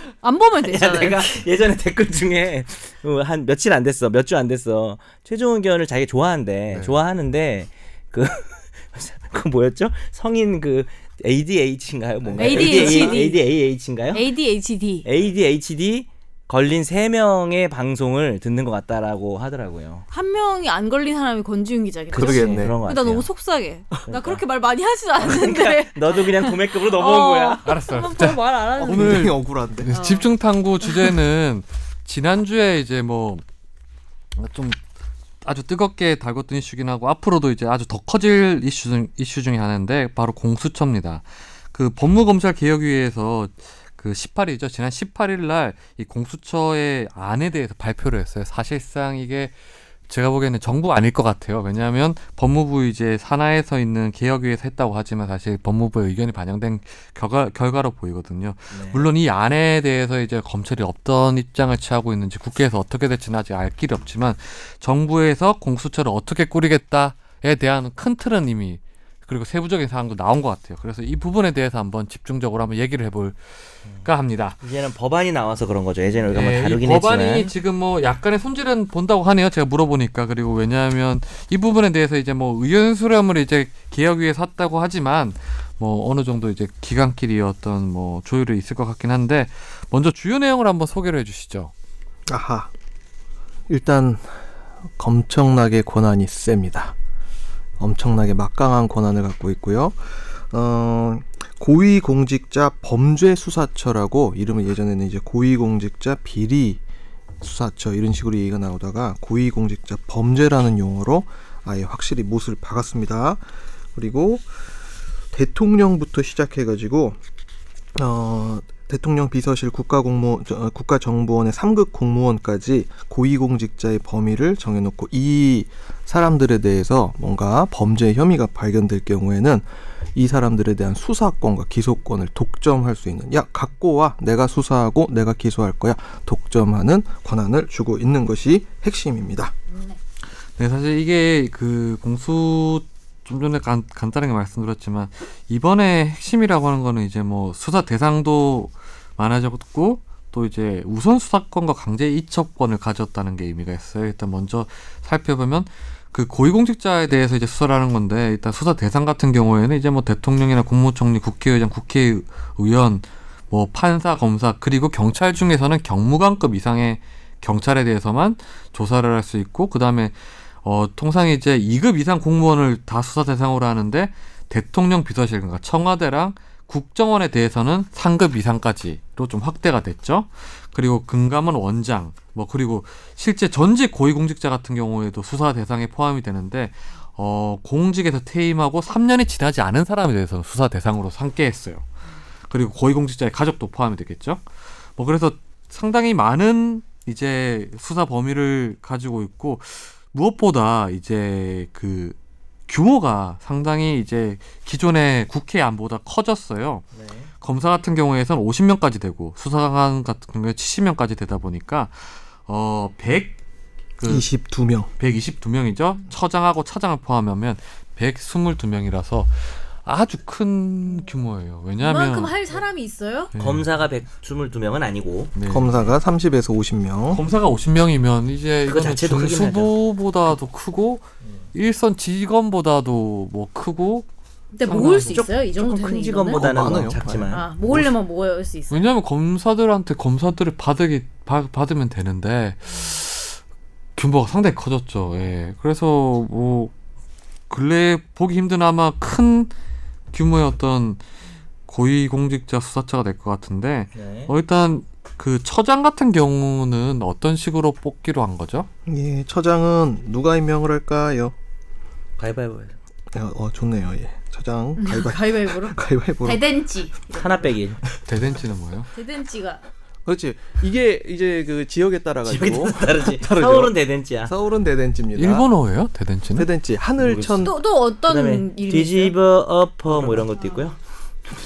안 보면 야, 되잖아요. 그 내가 예전에 댓글 중에 어, 한 며칠 안 됐어, 몇 주 안 됐어. 최종 의견을 자기 가 좋아한대, 네. 좋아하는데 그. 그 뭐였죠? 성인 그 ADH인가요? 뭔가 네. ADHD. ADHD인가요? ADHD. ADHD 걸린 세 명의 방송을 듣는 것 같다라고 하더라고요. 한 명이 안 걸린 사람이 권지윤 기자겠죠. 그러게. 그러겠네. 그런 것 나 같아요. 그러니까. 너무 속상해. 나 그렇게 말 많이 하지도 않는데. 너도 그냥 도매급으로 넘어온 네. 어. 거야. 알았어요. 별말안 하는데. 오늘- 오늘 억울한데 네, 집중 탐구 주제는 지난주에 이제 뭐 좀 아주 뜨겁게 달궜던 이슈긴 하고 앞으로도 이제 아주 더 커질 이슈 중 이슈 중에 하나인데 바로 공수처입니다. 그 법무검찰 개혁위에서 그 18일이죠. 지난 18일 날 이 공수처의 안에 대해서 발표를 했어요. 사실상 이게 제가 보기에는 정부 아닐 것 같아요. 왜냐하면 법무부 이제 산하에서 있는 개혁위에서 했다고 하지만 사실 법무부의 의견이 반영된 결과, 결과로 보이거든요. 물론 이 안에 대해서 이제 검찰이 어떤 입장을 취하고 있는지 국회에서 어떻게 될지는 아직 알 길이 없지만 정부에서 공수처를 어떻게 꾸리겠다에 대한 큰 틀은 이미 그리고 세부적인 사항도 나온 것 같아요. 그래서 이 부분에 대해서 한번 집중적으로 한번 얘기를 해볼까 합니다. 이제는 법안이 나와서 그런 거죠. 예전에 우리가 예, 뭐 이 다루긴 법안이 했지만 지금 뭐 약간의 손질은 본다고 하네요. 제가 물어보니까 그리고 왜냐하면 이 부분에 대해서 이제 뭐 의원 수렴을 이제 개혁위에 샀다고 하지만 뭐 어느 정도 이제 기간끼리 어떤 뭐 조율이 있을 것 같긴 한데 먼저 주요 내용을 한번 소개를 해주시죠. 아하. 일단 엄청나게 권한이 셉니다. 엄청나게 막강한 권한을 갖고 있고요. 어, 고위공직자 범죄수사처라고 이름을 예전에는 이제 고위공직자 비리 수사처 이런 식으로 얘기가 나오다가 고위공직자 범죄라는 용어로 아예 확실히 못을 박았습니다. 그리고 대통령부터 시작해가지고 어, 대통령 비서실 국가공무 저, 국가정보원의 3급 공무원까지 고위공직자의 범위를 정해놓고 이 사람들에 대해서 뭔가 범죄 혐의가 발견될 경우에는 이 사람들에 대한 수사권과 기소권을 독점할 수 있는 야 갖고 와 내가 수사하고 내가 기소할 거야 독점하는 권한을 주고 있는 것이 핵심입니다. 네, 사실 이게 그 공수 좀 전에 간, 간단하게 말씀드렸지만 이번에 핵심이라고 하는 거는 이제 뭐 수사 대상도 많아졌고 또 이제 우선 수사권과 강제 이첩권을 가졌다는 게 의미가 있어요. 일단 먼저 살펴보면 그 고위공직자에 대해서 이제 수사를 하는 건데 일단 수사 대상 같은 경우에는 이제 뭐 대통령이나 국무총리, 국회의장, 국회의원, 뭐 판사, 검사 그리고 경찰 중에서는 경무관급 이상의 경찰에 대해서만 조사를 할 수 있고 그다음에 어 통상 이제 2급 이상 공무원을 다 수사 대상으로 하는데 대통령 비서실 그러니까 청와대랑 국정원에 대해서는 상급 이상까지로 좀 확대가 됐죠. 그리고 금감원 원장 뭐 그리고 실제 전직 고위공직자 같은 경우에도 수사 대상에 포함이 되는데 어 공직에서 퇴임하고 3년이 지나지 않은 사람에 대해서는 수사 대상으로 상계했어요. 그리고 고위공직자의 가족도 포함이 되겠죠. 뭐 그래서 상당히 많은 이제 수사 범위를 가지고 있고 무엇보다 이제 그 규모가 상당히 이제 기존의 국회 안보다 커졌어요. 검사 같은 경우에선 50명까지 되고 수사관 같은 경우에 70명까지 되다 보니까 어 100, 그 22명. 122명이죠. 처장하고 차장을 포함하면 122명이라서 아주 큰 규모예요. 왜냐하면 그만큼 할 사람이 있어요? 네. 검사가 122명은 아니고 네. 어? 검사가 30에서 50명. 검사가 50명이면 이제 그거 이거는 자체도 크긴 중수부보다도 크고 일선 직원보다도 뭐 크고 근데 모을 수 상관없죠. 있어요? 이 정도 조금 큰 되는 인원은? 직원보다는 어, 뭐 많아요. 작지만 아, 모으려면 모을 수 있어요. 왜냐하면 검사들한테 검사들을 받으기 받- 받으면 되는데 규모가 상당히 커졌죠. 예. 그래서 뭐 근래 보기 힘든 아마 큰 규모의 어떤 고위공직자 수사처가 될 것 같은데 네. 어, 일단 그 처장 같은 경우는 어떤 식으로 뽑기로 한 거죠? 예, 처장은 누가 임명을 할까요? 가위바위보 해서. 어, 어 좋네요. 예. 처장 음, 가위바위보. 가위바위보로? 가위바위보. 대댄찌. 하나 빼기 대댄치는 뭐예요? 대댄찌가 그렇지. 이게 이제 그 지역에 따라 지역이 가지고 다르지 다르죠. 서울은 대댄지야 서울은 대댄지입니다. 일본어예요? 대댄치는? 대댄지 하늘천 또 또 그다음에 어떤 이름이 있어요? 뒤집어 엎어 뭐 이런 것도 있고요